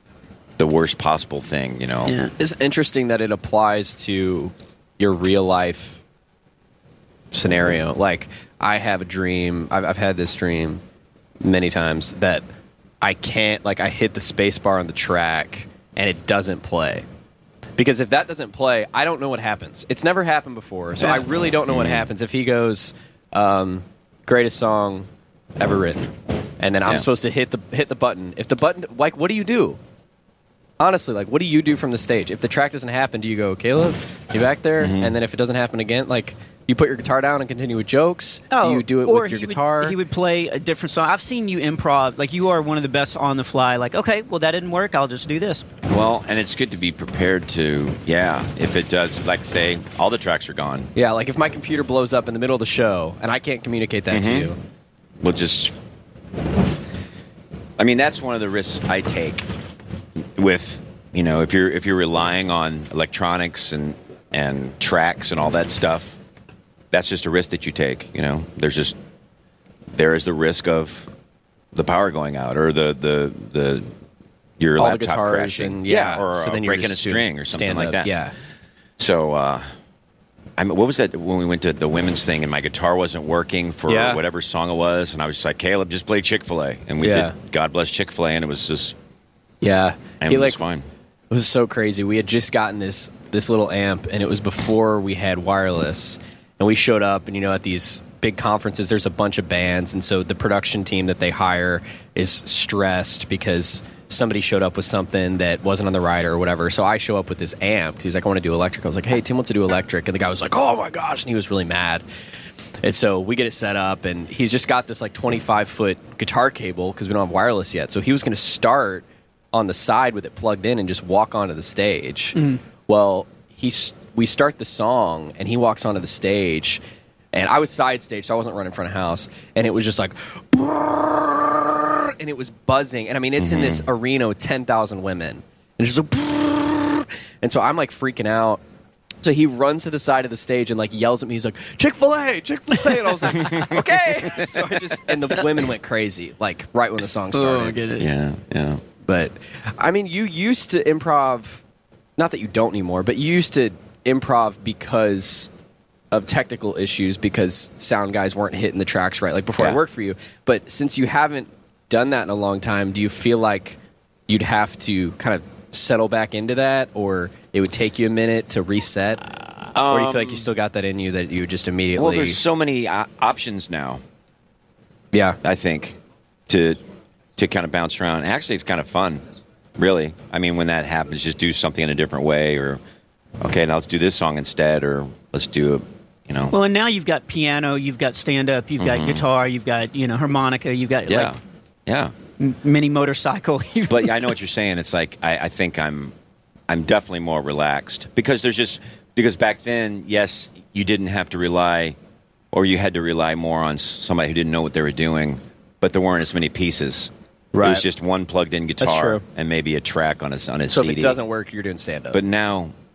the worst possible thing, you know? yeah. it's interesting that it applies to your real life scenario. Like I have a dream. I've, I've had this dream many times that I can't. Like I hit the space bar on the track and it doesn't play. Because if that doesn't play, I don't know what happens. It's never happened before, so I really don't know Mm-hmm. what happens. If he goes, um, greatest song ever written, and then I'm Yeah. supposed to hit the hit the button. If the button, like, what do you do? Honestly, like, what do you do from the stage? If the track doesn't happen, do you go, Caleb, you back there? Mm-hmm. And then if it doesn't happen again, like, you put your guitar down and continue with jokes. do you do it Oh, or with your he would- guitar? he would play a different song. I've seen you improv. Like you are one of the best on the fly. Like okay, well that didn't work. I'll just do this. Well, and it's good to be prepared to, yeah, if it does, like say, all the tracks are gone, yeah, like if my computer blows up in the middle of the show and I can't communicate that Mm-hmm. to you, we'll just. I mean, that's one of the risks I take with, you know, if you're if you're relying on electronics and and tracks and all that stuff, that's just a risk that you take. You know, there's just there is the risk of the power going out or the the the your all the laptop guitars crashing, and yeah, or uh, you're breaking a just string doing or something stand-up, like that. Yeah. So, uh, I mean, what was that when we went to the women's thing and my guitar wasn't working for Yeah. whatever song it was? And I was just like, Caleb, just play Chick fil A. And we Yeah. did God Bless Chick fil A. And it was just, Yeah, and He, it was like, fine. It was so crazy. We had just gotten this this little amp, and it was before we had wireless. And we showed up, and you know, at these big conferences, there's a bunch of bands, and so the production team that they hire is stressed because somebody showed up with something that wasn't on the rider or whatever. So I show up with this amp. 'cause He's like, I want to do electric. I was like, Hey, Tim wants to do electric, and the guy was like, Oh my gosh, and he was really mad. And so we get it set up, and he's just got this like 25 foot guitar cable because we don't have wireless yet. So he was going to start on the side with it plugged in and just walk onto the stage. Mm-hmm. Well, he's we start the song, and he walks onto the stage, and I was side stage, so I wasn't running front of house, and it was just like. And it was buzzing, and I mean, it's in this arena with ten thousand women, and it's just like, and so I'm like freaking out, so he runs to the side of the stage and like yells at me. He's like, "Chick fil A, Chick fil A," and I was like, "Okay." So I just and the women went crazy, like right when the song Oh, started. it. Yeah, yeah. But I mean, you used to improv, not that you don't anymore, but you used to improv because of technical issues because sound guys weren't hitting the tracks right. Like before I Yeah. worked for you, but since you haven't done that in a long time, do you feel like you'd have to kind of settle back into that, or it would take you a minute to reset? or do you feel like you still got that in you that you just Um, immediately? Well, there's so many uh, options now. yeah, I think, to to kind of bounce around. Actually, it's kind of fun, really. I mean, when that happens, just do something in a different way, or okay, now let's do this song instead, or let's do a, you know, Well, and now you've got piano, you've got stand up, you've got guitar, you've got you know harmonica, you've got Mm-hmm. yeah, like yeah. m- mini motorcycle. But I know what you're saying. It's like I, I think I'm I'm definitely more relaxed because there's just because back then, yes, you didn't have to rely, or you had to rely more on s- somebody who didn't know what they were doing, but there weren't as many pieces. It Right. was just one plugged-in guitar true. and maybe a track on a s- on a so CD. if it doesn't work, you're doing stand up. But now